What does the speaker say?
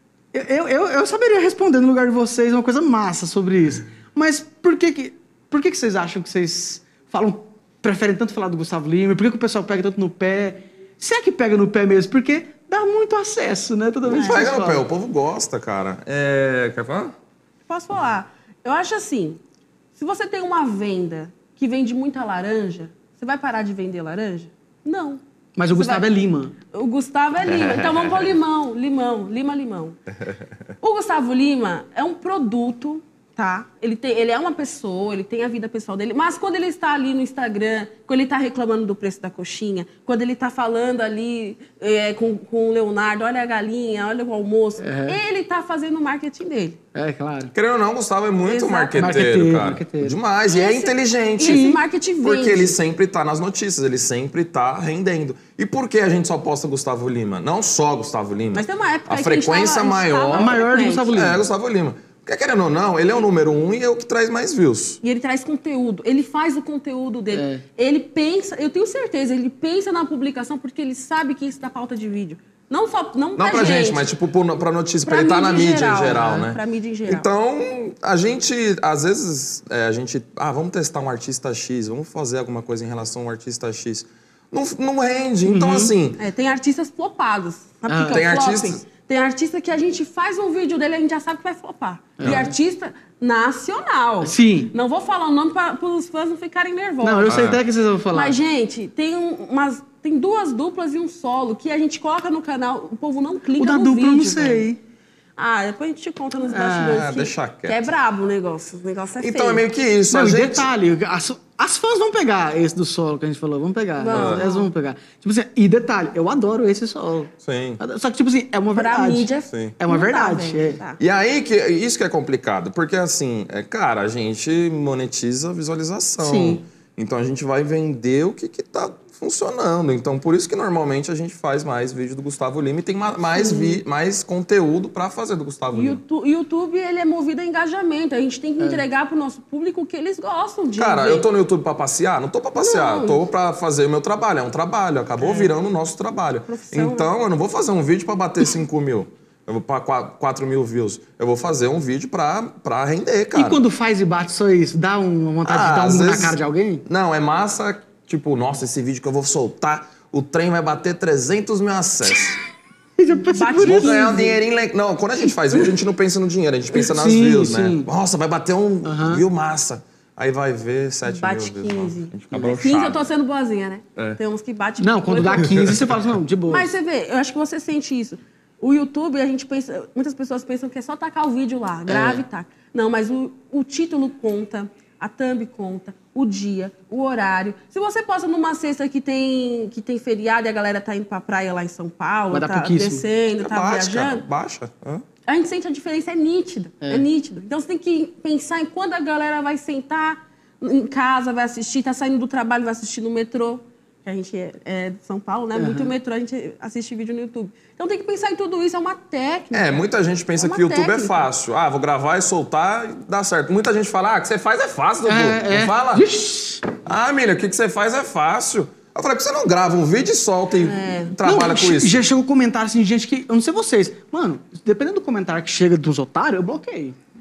Eu, eu, eu, eu saberia responder no lugar de vocês uma coisa massa sobre isso. Mas por que que, por que, que vocês acham que vocês falam, preferem tanto falar do Gustavo Lima? Por que, que o pessoal pega tanto no pé? Se é que pega no pé mesmo, porque dá muito acesso, né? Toda É. vez que vocês Pega no pé, falam. o povo gosta, cara. É. Quer falar? Posso falar? Eu acho assim: se você tem uma venda que vende muita laranja, você vai parar de vender laranja? Não. Mas o Você Gustavo vai- é Lima. O Gustavo é Lima. Então vamos pôr limão, limão, lima, limão. O Gustavo Lima é um produto, tá? Ele, tem, ele é uma pessoa, ele tem a vida pessoal dele, mas quando ele está ali no Instagram, quando ele está reclamando do preço da coxinha, quando ele está falando ali é, com, com o Leonardo, olha a galinha, olha o almoço, É. ele está fazendo o marketing dele. É, claro. Querendo ou não, o Gustavo é muito Exato. marqueteiro, Marqueteiro, cara. marqueteiro. Demais. E e é esse- inteligente. e esse marketing vende. Porque ele sempre tá nas notícias, ele sempre tá rendendo. E por que a gente só posta Gustavo Lima? Não só Gustavo Lima. Mas tem uma época A aí que a gente frequência tava- a gente maior. tava A maior de Gustavo Lima. É, Gustavo Lima. Porque querendo ou não, ele é o número um e é o que traz mais views. E ele traz conteúdo, ele faz o conteúdo dele. É. Ele pensa, eu tenho certeza, ele pensa na publicação porque ele sabe que isso dá pauta de vídeo. Não só não, Não pra gente, mas tipo pro- pra notícia, pra, Pra ele tá na mídia em mídia em geral, geral, né? né? Pra mídia em geral. Então, a gente, às vezes, é, a gente, ah, vamos testar um artista X, vamos fazer alguma coisa em relação ao artista X. Não, não rende. Então, assim, É, tem artistas flopados. Sabe o Ah. que que é Tem o flopping? artistas- Tem artista que a gente faz um vídeo dele e a gente já sabe que vai flopar. E artista nacional. É. Sim. Não vou falar o nome para os fãs não ficarem nervosos. Não, eu sei Ah. até que vocês vão falar. Mas, gente, tem um- umas. Tem duas duplas e um solo que a gente coloca no canal, o povo não clica o da no dupla eu não vídeo, sei. velho. Ah, depois a gente te conta nos bastidores. Ah, que- deixa que quieto. é brabo o negócio. O negócio é então feio. é meio que isso. Não, a e gente... detalhe, as, as fãs vão pegar esse do solo que a gente falou, vão pegar. Vão. Elas, elas vão pegar. Tipo assim, e detalhe, eu adoro esse solo. Sim. Só que, tipo assim, é uma Pra verdade. mídia, Sim. É uma não dá, verdade, velho, é. não dá. E aí, que, isso que é complicado, porque assim, é, cara, a gente monetiza a visualização. Sim. Então a gente vai vender o que, que tá funcionando. Então, por isso que normalmente a gente faz mais vídeo do Gustavo Lima e tem ma- mais, vi- mais conteúdo pra fazer do Gustavo Lima. YouTube, YouTube, ele é movido a engajamento. A gente tem que entregar pro nosso público o que eles gostam de É. Cara, ver. eu tô no YouTube pra passear? Não tô pra passear, Não. eu tô pra fazer o meu trabalho. É um trabalho, acabou virando o nosso trabalho. Profissão, né? Então, eu não vou fazer um vídeo pra bater 5 mil, eu vou pra 4 mil views. Eu vou fazer um vídeo pra, pra render, cara. E quando faz e bate só isso, dá uma vontade de Ah, dar um às murro na vezes- cara de alguém? Não, é massa, tipo, nossa, esse vídeo que eu vou soltar, o trem vai bater 300 mil acessos. Eu já passei Bate por Vou isso. ganhar um dinheirinho. le- Não, quando a gente faz vídeo, a gente não pensa no dinheiro, a gente pensa nas Sim, views, né? sim. Nossa, vai bater um view massa. Aí vai ver 7 Bate mil views. nossa, a 15. gente fica 15 eu broxado. É. tô sendo boazinha, né? Tem uns que bate Não, quando dá 15, você fala assim, não, de boa. Mas você vê, eu acho que você sente isso. O YouTube, a gente pensa, muitas pessoas pensam que é só tacar o vídeo lá, grave e taca. Não, mas o, o título conta, a thumb conta, o dia, o horário. Se você posta numa sexta que tem, que tem feriado e a galera tá indo pra praia lá em São Paulo, Vai dar tá pouquíssimo. descendo, tá Bate, cara, viajando, É baixa. Hã? a gente sente a diferença, é nítida, é. nítido. Então você tem que pensar em quando a galera vai sentar em casa, vai assistir, tá saindo do trabalho, vai assistir no metrô. que a gente é, é de São Paulo, né? Muito metrô, a gente assiste vídeo no YouTube. Então tem que pensar em tudo isso, é uma técnica. É, muita gente pensa É uma que YouTube é técnica. fácil. Ah, vou gravar e soltar e dá certo. Muita gente fala, ah, o que você faz é fácil, Dudu. É, é. Não fala? Ixi. Ah, Milha, o que que você faz é fácil. Eu falei, por que você não grava um vídeo e solta e É. trabalha Não, com isso? Já chegou comentário assim de gente que. Eu não sei vocês. Mano, dependendo do comentário que chega dos otários, eu bloqueio.